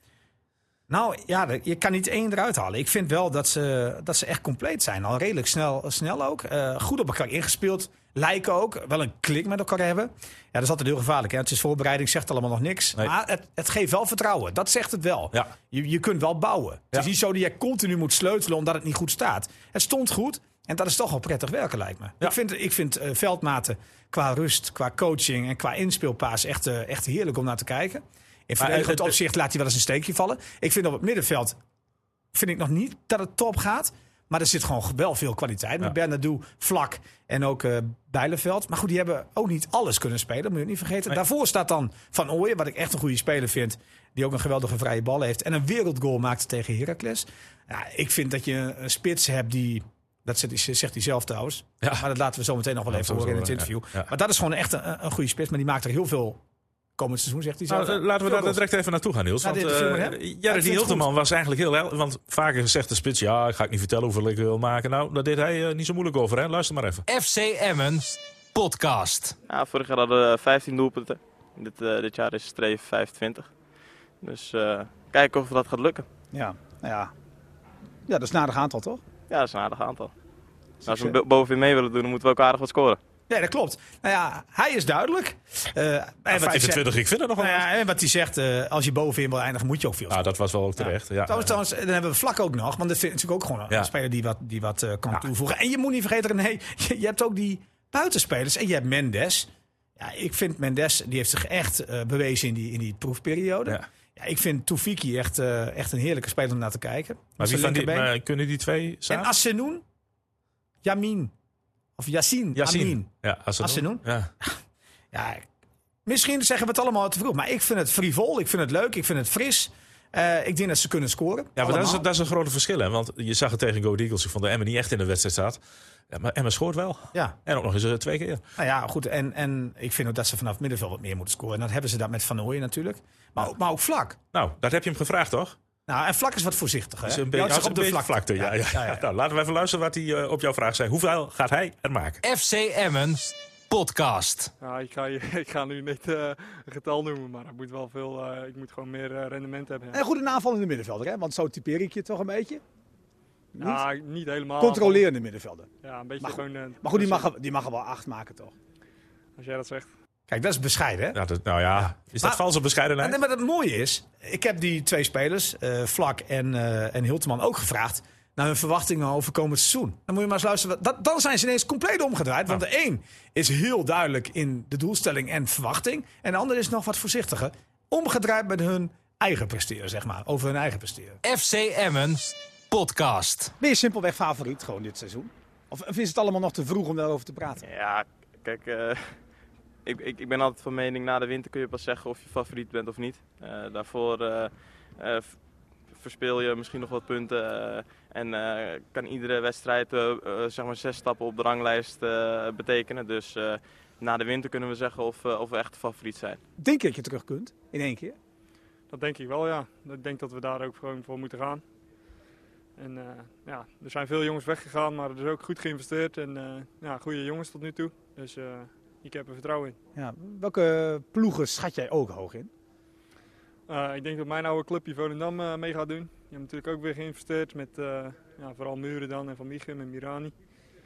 Nou ja, de- je kan niet één eruit halen. Ik vind wel dat ze, dat ze echt compleet zijn. Al redelijk snel, snel ook. Eh, goed op elkaar ingespeeld. Lijken ook. Wel een klik met elkaar hebben. Ja, dat is altijd heel gevaarlijk. Hè? Het is voorbereiding, zegt allemaal nog niks. Nee. Maar het, het geeft wel vertrouwen. Dat zegt het wel. Ja. Je, je kunt wel bouwen. Het Ja. is niet zo dat je continu moet sleutelen omdat het niet goed staat. Het stond goed. En dat is toch wel prettig werken, lijkt me. Ik vind, ik vind eh, veldmaten qua rust, qua coaching en qua inspeelpaas echt, eh, echt heerlijk om naar te kijken. In verdedigend het- het- opzicht laat hij wel eens een steekje vallen. Ik vind op het middenveld vind ik nog niet dat het top gaat. Maar er zit gewoon wel veel kwaliteit. Met Ja. Bernardo, Vlak en ook eh Bijleveld. Maar goed, die hebben ook niet alles kunnen spelen. Moet je niet vergeten. Daarvoor staat dan Van Ooyen, wat ik echt een goede speler vind. Die ook een geweldige vrije bal heeft. En een wereldgoal maakte tegen Heracles. Ja, ik vind dat je een spits hebt die... Dat zegt hij- zegt hij zelf trouwens. Ja. Maar dat laten we zo meteen nog wel Ja, even dat horen in het sowieso, interview. ja. Ja. Maar dat is gewoon echt een, een goede spits. Maar die maakt er heel veel komend seizoen, zegt hij Nou, zelf. eh, laten Veel we daar goals. direct even naartoe gaan, Niels. Naar Want, dit interview met eh, hem? Ja, ik Jared vind het Hilterman was eigenlijk heel... hel- Want vaker zegt de spits, ja, ik ga ik niet vertellen hoeveel ik wil maken. Nou, daar deed hij eh, niet zo moeilijk over, hè. Luister maar even. Ah, FC Emmen podcast. Ja, vorig jaar hadden we 15 doelpunten. Dit, eh, dit jaar is het streven 25. Dus eh, kijken of dat gaat lukken. Ja, nou ja. Ja, dat is een aardig aantal, toch? Ja, dat is een aardig aantal. En als we Succes. bo- bovenin mee willen doen, dan moeten we ook aardig wat scoren. Nee, dat klopt. Nou ja, hij is duidelijk. Eh, en, wat hij zegt, 25, ik vind het nog wel. nou ja, en wat hij zegt, eh, als je bovenin wil eindigen, moet je ook veel Nou, dat was wel ook terecht. Ja. Trouwens, trouwens, eh, dan hebben we Vlak ook nog. Want dat vind ik natuurlijk ook gewoon Ja. een speler die wat, die wat eh, kan toevoegen. En je moet niet vergeten, nee, je, je hebt ook die buitenspelers. En je hebt Mendes. Ja, ik vind Mendes, die heeft zich echt eh, bewezen in die, in die proefperiode. Ja. Ja. ik vind Toefiki echt, eh, echt een heerlijke speler om naar te kijken. maar Met wie zijn van die, linkerbeen. maar kunnen die twee En samen? Assenoen, Yamin. Of Yassine. Yassine. Amin. Ja, Assenoen. Assenoen. Ja. Ja, misschien zeggen we het allemaal te vroeg. Maar ik vind het frivol, ik vind het leuk, ik vind het fris. Eh, ik denk dat ze kunnen scoren. Ja, maar dat is, Allemaal. dat is een groot verschil, hè. Want je zag het tegen Go Eagles, ik vond de Emmen niet echt in de wedstrijd staat. Ja, maar Emmen scoort wel. Ja, En ook nog eens eh, twee keer. nou ja, goed. En, en ik vind ook dat ze vanaf het middenveld wat meer moeten scoren. En dat hebben ze dat met Van Ooyen natuurlijk. Maar, ook- maar ook vlak. Nou, dat heb je hem gevraagd, toch? Nou, en vlak is wat voorzichtiger. Dat hè? is Die een beetje, houdt zich op de vlakte. Ja, ja, ja, Nou, laten we even luisteren wat hij eh, op jouw vraag zei. Hoeveel gaat hij er maken? FC Emmen podcast. Nou, ik, ga, je- ik ga nu niet eh, een getal noemen, maar ik moet wel veel, eh, ik moet gewoon meer eh, rendement hebben. En Ja. goed, een aanvallende middenvelder, hè? Want zo typeer ik je toch een beetje. Ja, niet helemaal. Controlerende middenvelder. Ja, een beetje Maar goed- gewoon. eh, Maar goed, die tussen- mag, er- die mag er wel acht maken, toch? Als jij dat zegt. Kijk, dat is bescheiden, hè? Ja, dat, nou ja, is dat Maar- valse En, bescheidenheid? maar het mooie is, ik heb die twee spelers, eh, Vlak en, eh en Hilteman, ook gevraagd naar hun verwachtingen over komend seizoen. Dan moet je maar eens luisteren. wat- Dat, dan zijn ze ineens compleet omgedraaid. Want de een is heel duidelijk in de doelstelling en verwachting. En de ander is nog wat voorzichtiger. Omgedraaid met hun eigen presteren, zeg maar. Over hun eigen presteren. FC Emmen podcast. Ben je simpelweg favoriet gewoon dit seizoen? Of, is het allemaal nog te vroeg om daarover te praten? Ja, k- kijk, eh, ik, ik, ik ben altijd van mening, na de winter kun je pas zeggen of je favoriet bent of niet. Eh, daarvoor eh, eh, v- verspeel je misschien nog wat punten eh, en eh, kan iedere wedstrijd eh, eh, zeg maar zes stappen op de ranglijst eh, betekenen. Dus eh, na de winter kunnen we zeggen of, eh, of we echt de favoriet zijn. Denk je dat je terug kunt in één keer? Dat denk ik wel, ja. Ik denk dat we daar ook gewoon voor moeten gaan. En eh, ja, er zijn veel jongens weggegaan, maar er is ook goed geïnvesteerd. En eh, ja, goede jongens tot nu toe. Dus eh, ik heb er vertrouwen in. Ja. Welke ploegen schat jij ook hoog in? Eh, ik denk dat mijn oude clubje Volendam eh, mee gaat doen. Die hebben natuurlijk ook weer geïnvesteerd met eh, ja, vooral Muren dan en Van Michum en Mirani.